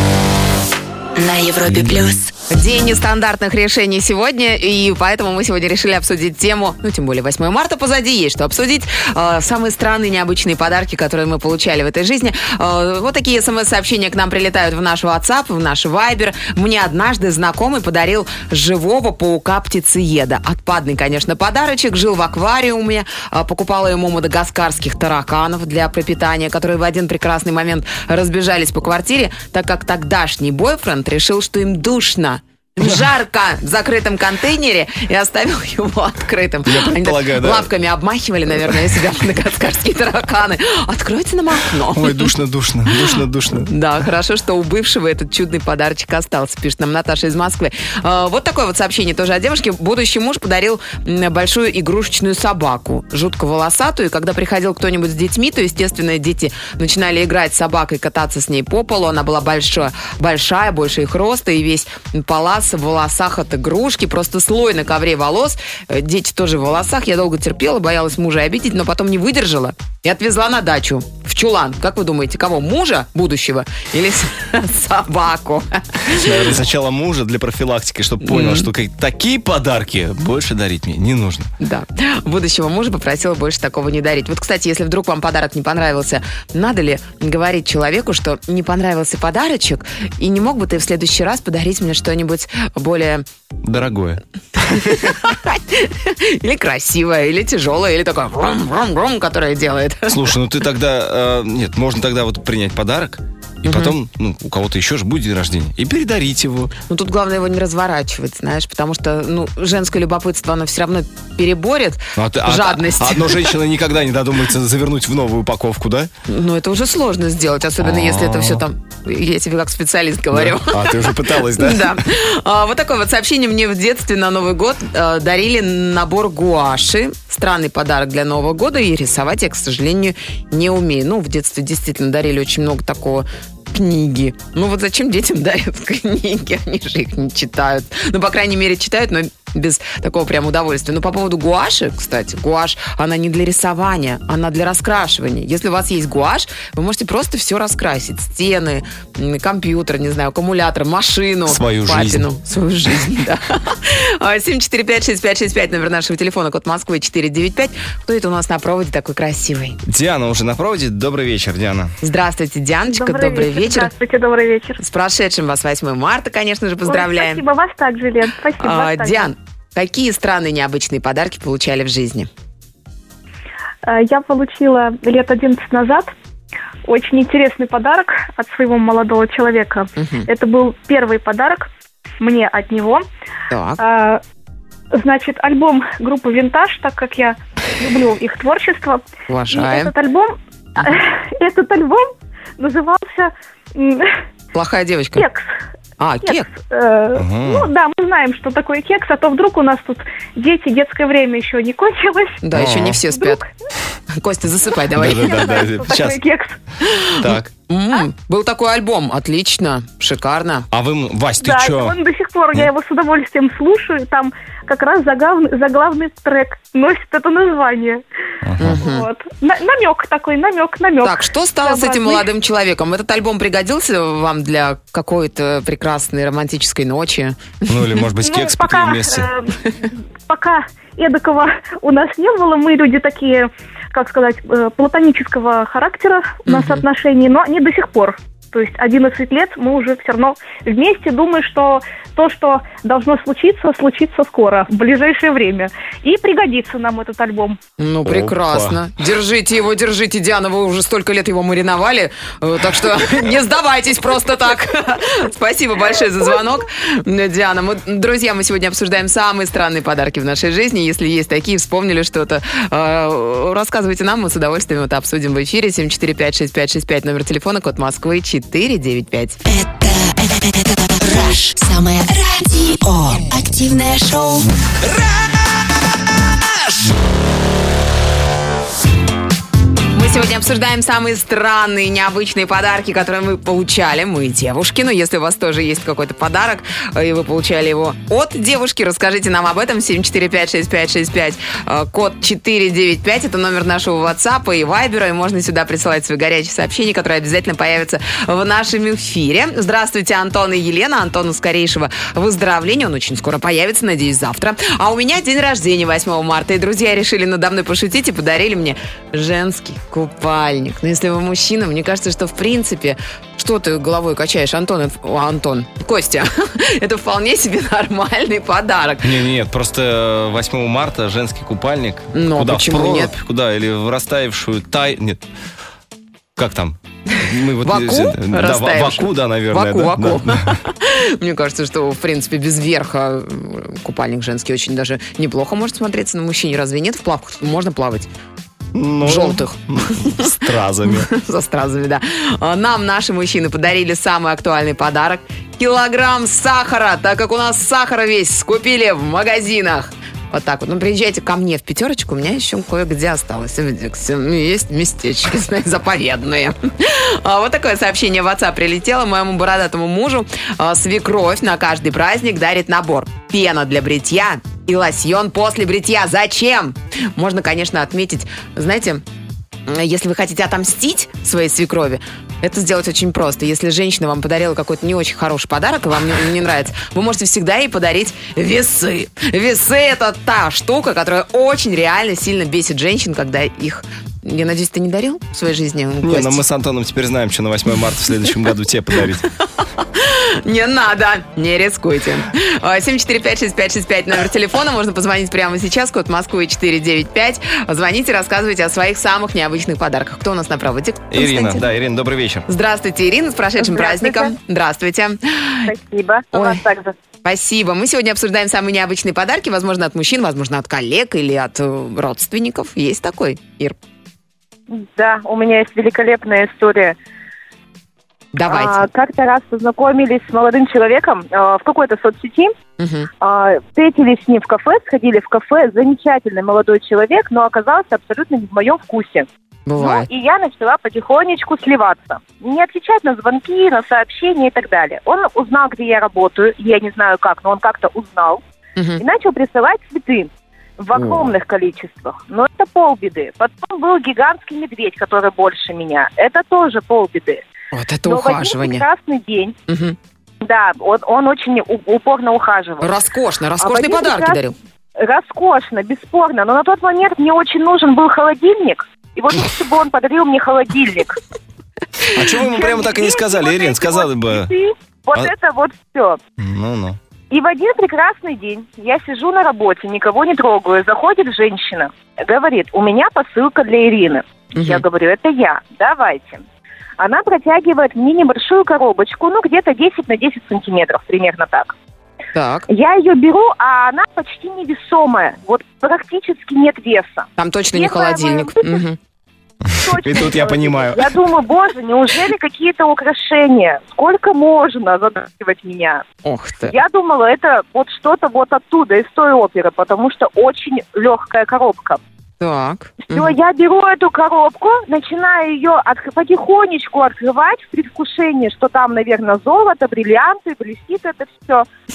На Европе плюс. День нестандартных решений сегодня, и поэтому мы сегодня решили обсудить тему, ну, тем более 8 марта позади, есть что обсудить. Э, самые странные, необычные подарки, которые мы получали в этой жизни. Э, вот такие смс-сообщения к нам прилетают в наш WhatsApp, в наш Viber. Мне однажды знакомый подарил живого паука-птицееда. Отпадный, конечно, подарочек. Жил в аквариуме, э, покупала ему мадагаскарских тараканов для пропитания, которые в один прекрасный момент разбежались по квартире, так как тогдашний бойфренд решил, что им душно. Жарко в закрытом контейнере и оставил его открытым. Я Они предполагаю, да. лапками обмахивали, наверное, себя мадагаскарские тараканы. Откройте нам окно. Ой, душно, душно, душно, душно. Да, хорошо, что у бывшего этот чудный подарочек остался, пишет нам Наташа из Москвы. А, Вот такое вот сообщение тоже о девушке. Будущий муж подарил большую игрушечную собаку, жутко волосатую. И когда приходил кто-нибудь с детьми, то, естественно, дети начинали играть с собакой, кататься с ней по полу. Она была большая, большая больше их роста, и весь палас в волосах от игрушки. Просто слой на ковре волос. Э, Дети тоже в волосах. Я долго терпела, боялась мужа обидеть, но потом не выдержала и отвезла на дачу чулан. Как вы думаете, кого? Мужа будущего или собаку? Наверное, сначала мужа для профилактики, чтобы понял, что как- такие подарки больше дарить мне не нужно. Да. Будущего мужа попросила больше такого не дарить. Вот, кстати, если вдруг вам подарок не понравился, надо ли говорить человеку, что не понравился подарочек, и не мог бы ты в следующий раз подарить мне что-нибудь более Дорогое. или красивое, или тяжелое, или такое врум-врум-врум, которое делает. Слушай, ну ты тогда... э, нет, можно тогда вот принять подарок, и потом, ну, у кого-то еще же будет день рождения, и передарить его. Ну, тут главное его не разворачивать, знаешь, потому что, ну, женское любопытство, оно все равно переборет а а- жадность. а одна женщина никогда не додумается завернуть в новую упаковку, да? Ну, это уже сложно сделать, особенно если это все там... Я тебе как специалист говорю. А, ты уже пыталась, да? Да. А, вот такое вот сообщение мне в детстве на Новый год э, дарили набор гуаши. Странный подарок для Нового года. И рисовать я, к сожалению, не умею. Ну, в детстве действительно дарили очень много такого книги. Ну вот зачем детям дарят книги? Они же их не читают. Ну, по крайней мере, читают, но без такого прям удовольствия. Ну, по поводу гуаши, кстати, гуашь, она не для рисования, она для раскрашивания. Если у вас есть гуашь, вы можете просто все раскрасить. Стены, компьютер, не знаю, аккумулятор, машину. Свою папину. Свою жизнь, да. А, 7456565, номер нашего телефона, код Москвы 495. Кто это у нас на проводе такой красивый? Диана уже на проводе. Добрый вечер, Диана. Здравствуйте, Дианочка, добрый, вечер. Здравствуйте, добрый вечер. С прошедшим вас 8 марта, конечно же, поздравляем. Ой, спасибо вас также, Лен. Спасибо А, вас также. Диан, какие странные необычные подарки получали в жизни? Э, Я получила лет 11 назад очень интересный подарок от своего молодого человека. Мгм. Это был первый подарок мне от него. Так. А, Значит, альбом группы «Винтаж», так как я люблю их творчество. И Уважаем. этот альбом, этот альбом назывался Плохая девочка. «Кекс». А, Кекс. кек. Э, Ага. Ну да, мы знаем, что такое кекс, а то вдруг у нас тут дети, детское время еще не кончилось. Да, еще не А. все спят. Костя, засыпай давай. Да-да-да. Что сейчас. кекс. Так. М, Был такой альбом. Отлично. Шикарно. А вы, Вась, ты да, чё? он до сих пор, я его с удовольствием слушаю. Там как раз заглавный, заглавный трек носит это название. Вот. На- намек такой, намек, намек. Так, что стало с этим молодым человеком? Этот альбом пригодился вам для какой-то прекрасной романтической ночи? Ну, или, может быть, Ну, кекс пока, попили вместе. э, пока эдакого у нас не было. Мы люди такие, как сказать, э, платонического характера у нас отношений, но они до сих пор. То есть 11 лет мы уже все равно вместе думаем, что то, что должно случиться, случится скоро, в ближайшее время. И пригодится нам этот альбом. Ну, Опа. прекрасно. Держите его, держите, Диана. Вы уже столько лет его мариновали. э, Так что не сдавайтесь просто так. Спасибо большое за звонок, Диана. Мы, друзья, мы сегодня обсуждаем самые странные подарки в нашей жизни. Если есть такие, вспомнили что-то, э, рассказывайте нам, мы с удовольствием это обсудим в эфире. 7456565, номер телефона, код Москвы 495. Это, это, это, это Rush. Самое радио. Активное шоу. Сегодня обсуждаем самые странные, необычные подарки, которые мы получали. Мы девушки, но если у вас тоже есть какой-то подарок, э, и вы получали его от девушки, расскажите нам об этом. 7456565, э, код 495, это номер нашего WhatsApp и Viber, и можно сюда присылать свои горячие сообщения, которые обязательно появятся в нашем эфире. Здравствуйте, Антон и Елена. Антону скорейшего выздоровления. Он очень скоро появится, надеюсь, завтра. А у меня день рождения 8 марта, и друзья решили надо мной пошутить и подарили мне женский купальник. Но если вы мужчина, мне кажется, что в принципе что ты головой качаешь, Антон? О, Антон. Костя. Это вполне себе нормальный подарок. Не, не, нет, просто э, 8 марта женский купальник. Но Куда? почему в прорубь? нет? Куда? Или в растаявшую тай... Нет. Как там? Мы вот, Ваку э, да? Ваку, да, наверное. Ваку, да, ваку. да. Мне кажется, что, в принципе, без верха э, купальник женский очень даже неплохо может смотреться на мужчине. Разве нет? В плавках можно плавать? Ну, Желтых. С стразами. За стразами, да. А, Нам наши мужчины подарили самый актуальный подарок. Килограмм сахара, так как у нас сахара весь скупили в магазинах. Вот так вот. Ну, приезжайте ко мне в пятерочку, у меня еще кое-где осталось Есть местечки, знаете, заповедные. А, Вот такое сообщение в WhatsApp прилетело моему бородатому мужу. А, Свекровь на каждый праздник дарит набор. Пена для бритья и лосьон после бритья. Зачем? Можно, конечно, отметить, знаете, если вы хотите отомстить своей свекрови, это сделать очень просто. Если женщина вам подарила какой-то не очень хороший подарок, и вам не, не нравится, вы можете всегда ей подарить весы. Весы – это та штука, которая очень реально сильно бесит женщин, когда их... Я надеюсь, ты не дарил в своей жизни? Не, но мы с Антоном теперь знаем, что на 8 марта в следующем году тебе подарить. Не надо, не рискуйте. А, 7456565 номер телефона. Можно позвонить прямо сейчас. Код Москвы 495. Звоните, рассказывайте о своих самых необычных подарках. Кто у нас на проводе? Ирина, да, Ирина, добрый вечер. Здравствуйте, Ирина, с прошедшим Здравствуйте. праздником. Здравствуйте. Спасибо. У Ой. вас также. Спасибо. Мы сегодня обсуждаем самые необычные подарки, возможно, от мужчин, возможно, от коллег или от э, родственников. Есть такой, Ир? Да, у меня есть великолепная история. Давайте. А, как-то раз познакомились с молодым человеком а, в какой-то соцсети. Мгм. А, встретились с ним в кафе, сходили в кафе. Замечательный молодой человек, но оказался абсолютно не в моем вкусе. Бывает. Ну, и я начала потихонечку сливаться. Не отвечать на звонки, на сообщения и так далее. Он узнал, где я работаю. Я не знаю как, но он как-то узнал. Мгм. И начал присылать цветы в огромных количествах. Но это полбеды. Потом был гигантский медведь, который больше меня. Это тоже полбеды. Вот это Но в один ухаживание. прекрасный день, Мгм. да, он, он очень упорно ухаживал. Роскошно, роскошные один подарки прекрас- дарил. Роскошно, бесспорно. Но на тот момент мне очень нужен был холодильник. И вот лучше бы он подарил мне холодильник. А чего вы ему прямо так и не сказали, Ирин? Сказали бы. Вот А- это вот все. Ну-ну. И в один прекрасный день я сижу на работе, никого не трогаю. Заходит женщина, говорит, у меня посылка для Ирины. Я говорю, это я, давайте. Она протягивает мне небольшую коробочку, ну, где-то 10 на 10 сантиметров, примерно так. Так, Я ее беру, а она почти невесомая. Вот практически нет веса. там точно не Первое холодильник. мое- Мгм. Точно И тут я не понимаю. Я думаю, боже, неужели какие-то украшения? Сколько можно задавливать меня? Ох ты. Я думала, это вот что-то вот оттуда, из той оперы, потому что очень легкая коробка. Так. Все, Мгм. я беру эту коробку, начинаю ее отк- потихонечку открывать в предвкушении, что там, наверное, золото, бриллианты, блестит это все.